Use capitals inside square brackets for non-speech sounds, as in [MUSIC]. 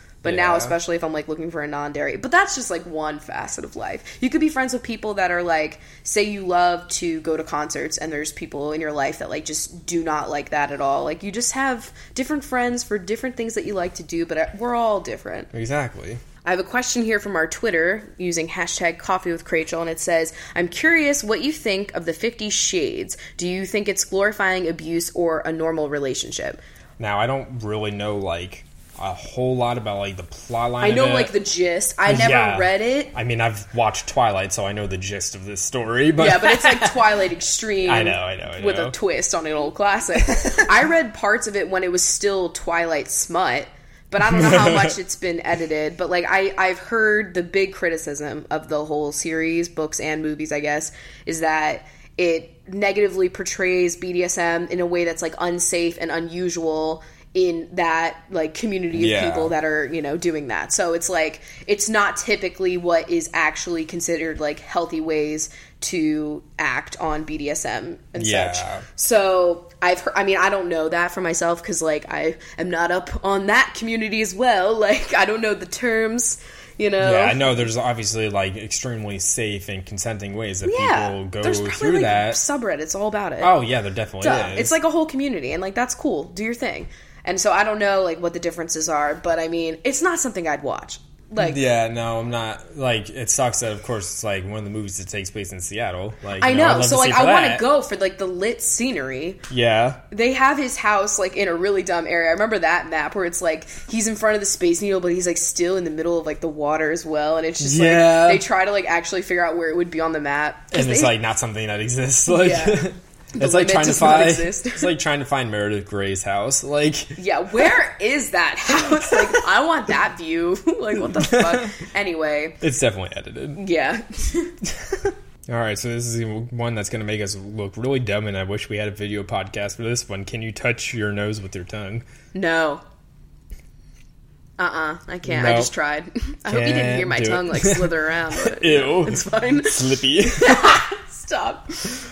But now, Yeah. especially if I'm like looking for a non dairy, but that's just like one facet of life. You could be friends with people that are like, say, you love to go to concerts, and there's people in your life that like just do not like that at all. Like, you just have different friends for different things that you like to do, but uh, we're all different. exactly I have a question here from our Twitter using hashtag coffee with Crachel, and it says, I'm curious what you think of the 50 shades. Do you think it's glorifying abuse or a normal relationship? now i don't really know like a whole lot about like the plot line I of know, it. like, the gist. I never Uh-huh. Yeah. read it. I mean, I've watched Twilight, so I know the gist of this story. But Yeah, but it's like Twilight Extreme. I know, I know, I know. With a twist on an old classic. [LAUGHS] I read parts of it when it was still Twilight Smut, but I don't know how [LAUGHS] much it's been edited. But like I, I've heard the big criticism of the whole series, books and movies, I guess, is that it negatively portrays BDSM in a way that's like unsafe and unusual in that like community of Yeah. people that are you know doing that so it's like it's not typically what is actually considered like healthy ways to act on bdsm and Yeah. such so i've heard, i mean i don't know that for myself because like i am not up on that community as well [LAUGHS] like i don't know the terms you know [LAUGHS] yeah, I know there's obviously like extremely safe and consenting ways that Yeah. people go there's probably through like that. subreddits all about it oh yeah, there definitely Duh. is. It's like a whole community, and like that's cool. Do your thing. And so I don't know like what the differences are, but I mean, it's not something I'd watch. Like, yeah, no, I'm not like it sucks that of course it's like one of the movies that takes place in Seattle. Like I you I'd know. love So to like, see for I want to that. go for like the lit scenery. Yeah, They have his house like in a really dumb area. I remember that map where it's like he's in front of the space needle, but he's like still in the middle of like the water as well, and it's just Yeah. like they try to like actually figure out where it would be on the map. 'Cause and it's they- like not something that exists. [LAUGHS] Like Yeah. it's like limit trying to does not find exist. it's like trying to find Meredith Gray's house. Like Yeah, where is that [LAUGHS] house? Like, I want that view. [LAUGHS] [LAUGHS] like, what the fuck? Anyway, it's definitely edited. yeah. [LAUGHS] All right, so this is one that's going to make us look really dumb, and I wish we had a video podcast for this one. Can you touch your nose with your tongue? No. Uh uh I can't. I No. just tried. [LAUGHS] I hope you didn't Can't hear my do it. tongue like slither around. But Ew. [LAUGHS] It's fine. [LAUGHS] Slippy. [LAUGHS] Stop.